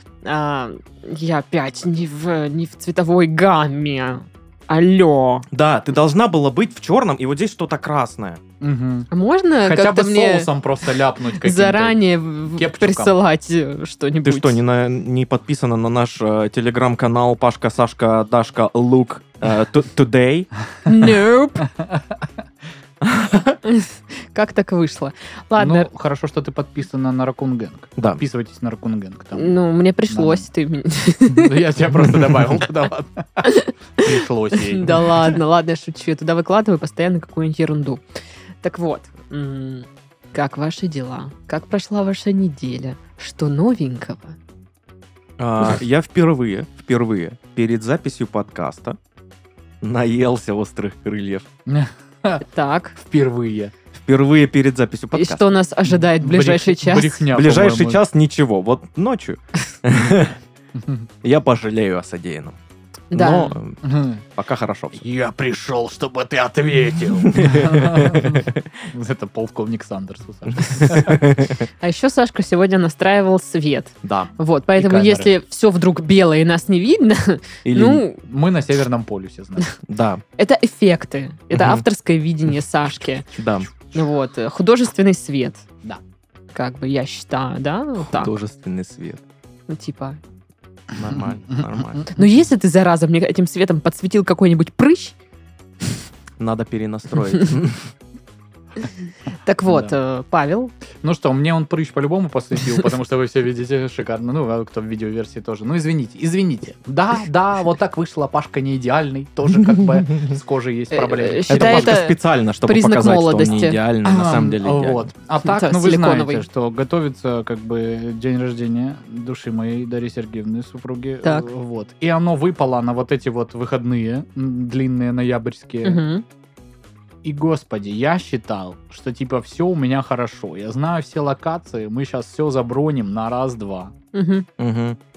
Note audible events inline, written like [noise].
А, я опять не в, не в цветовой гамме. Алло. Да, ты должна была быть в черном, и вот здесь что-то красное. Мгм. А можно Хотя как-то бы мне соусом просто ляпнуть каким-то. заранее в- кепчиком. присылать э, Ты что-нибудь? что, не, на, не подписана на наш э, телеграм-канал Пашка, Сашка, Дашка, Лук э, т- Today? [laughs] Nope. [laughs] Как так вышло? Ладно. Ну, хорошо, что ты подписана на Ракун Гэнг. Да. Подписывайтесь на Ракун Гэнг там. Ну, мне пришлось, ты мне- Ну, Я тебя просто добавил туда, ладно. Пришлось ей. Да ладно, ладно, я шучу. Я туда выкладываю постоянно какую-нибудь ерунду. Так вот, м, как ваши дела? Как прошла ваша неделя? Что новенького? А, я впервые, впервые перед записью подкаста наелся острых крыльев. А, Так, Впервые. Впервые перед записью и подкаста. что нас ожидает в ближайший Брех- час? брехня, Ближайший по-моему. час ничего, вот ночью я пожалею о содеянном. Да. Но э, [laughs] пока хорошо всё. Я пришел, чтобы ты ответил. [laughs] Это полковник Сандерс. у Саши. А еще Сашка сегодня настраивал свет. Да. Вот, поэтому камеры. если все вдруг белое и нас не видно, Или- ну, Мы на Северном полюсе, значит. Да, это эффекты. Это Мгм. авторское видение Сашки. да. Ну Вот, э, художественный свет. Да. Как бы я считаю, да? Вот так. Художественный свет. Ну, типа, Нормально, нормально. Но если ты, зараза, мне этим светом подсветил какой-нибудь прыщ, Надо [laughs] перенастроить. так вот, э, Павел, Ну что, мне он прыщ по-любому посвятил, потому что вы все видите шикарно. Ну, а кто в видеоверсии тоже. Ну, извините, извините. Да, да, вот так вышло. Пашка не идеальный. Тоже как бы с кожей есть Э, э, проблемы. считай Это Пашка это специально, чтобы признак показать, что он не молодости. идеальный, Ам, Вот. А Да, так, ну вы силиконовый. знаете, что готовится как бы день рождения души моей Дарьи Сергеевны, супруги. Так. Э, Вот. И оно выпало на вот эти вот выходные м, длинные Э, ноябрьские. мгм, И, господи, я считал, что, типа, все у меня хорошо. Я знаю все локации, мы сейчас все заброним на раз-два. мгм.